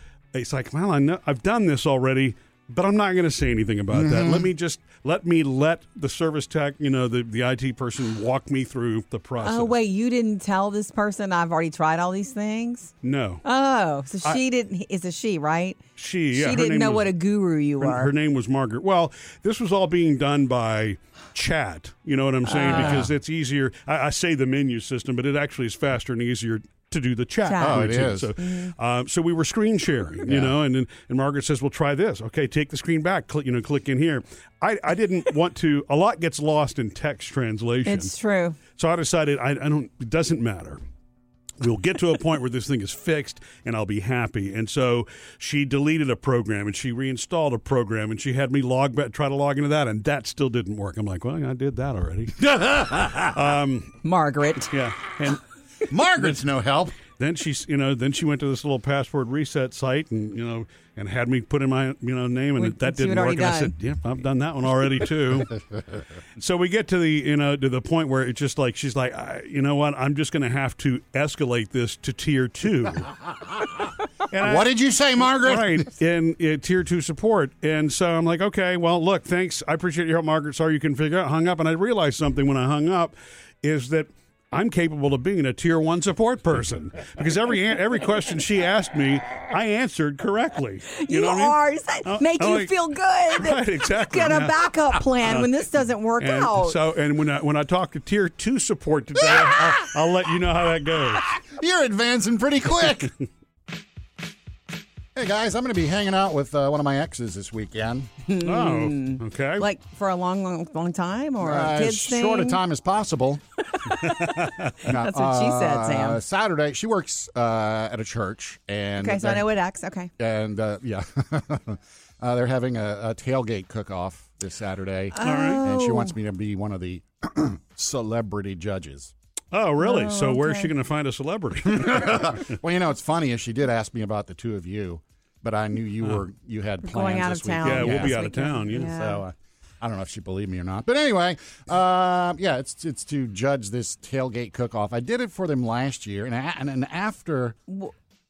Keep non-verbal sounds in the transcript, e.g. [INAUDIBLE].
it's like, well, I know, I've done this already, but I'm not going to say anything about that. Mm-hmm. Let me just let me let the service tech, you know, the the IT person walk me through the process. Oh wait, you didn't tell this person I've already tried all these things. no, Oh, so she didn't. It's a she, right? she yeah, she her didn't name know was- what a guru you Her- were. Her name was Margaret. Well, this was all being done by chat. You know what I'm saying? Ah. because it's easier. I, I say the menu system, but it actually is faster and easier to do the chat. Chat. Mm-hmm. Oh, it routine. is. So, um, so we were screen sharing, you know, and then and Margaret says, "Well, try this. Okay, take the screen back. Click, you know, click in here." I, I didn't want to. A lot gets lost in text translation. it's true. So I decided I, I don't. It doesn't matter. We'll get to a point where this thing is fixed, and I'll be happy. And so she deleted a program, and she reinstalled a program, and she had me log back, try to log into that, and that still didn't work. I'm like, well, I did that already. Margaret. [LAUGHS] yeah. And [LAUGHS] Margaret's no help. then she's, you know, then she went to this little password reset site, and you know, and had me put in my, you know, name, and Which- that which you didn't had work. already And I said, yeah, I've done that one already [LAUGHS] too. so we get to the, you know, to the point where it's just like she's like, I, you know what, I'm just going to have to escalate this to tier two. What did you say, Margaret? [LAUGHS] Right. And uh, tier two support. And so I'm like, okay, well, look, thanks. I appreciate your help, Margaret. Sorry you can figure out. Hung up. And I realized something when I hung up is that I'm capable of being a tier one support [LAUGHS] person because every an- every question she asked me, I answered correctly. [LAUGHS] You, You, know what I mean? are. Does that Oh, make oh, you like- feel [LAUGHS] good? Right, exactly. Get a Yeah. backup plan when this doesn't work And out. so, and when I when I talk to tier two support today, [LAUGHS] I'll, I'll let you know how that goes. You're advancing pretty [LAUGHS] quick. hey, guys, I'm going to be hanging out with uh, one of my exes this weekend. Oh, okay. Hmm. like for a long, long, long time, or Uh, a as kids thing. short a time [LAUGHS] as possible. [LAUGHS] That's what she said, Uh, Sam. Saturday, she works uh, at a church, and Okay, so I they're- know it acts. Okay. and uh, yeah, [LAUGHS] uh, they're having a, a tailgate cook-off this Saturday, uh-huh. and she wants me to be one of the [CLEARS THROAT] celebrity judges. oh, really? so, where is she going to find a celebrity? [LAUGHS] Well, you know, it's funny is she did ask me about the two of you, but I knew you Uh-huh. were you had plans going out this of town. yeah, weekend. we'll be this out of weekend. town. Yeah. So uh, I don't know if she believed me or not. But anyway, uh, yeah, it's it's to judge this tailgate cook-off. I did it for them last year, and a- and, and after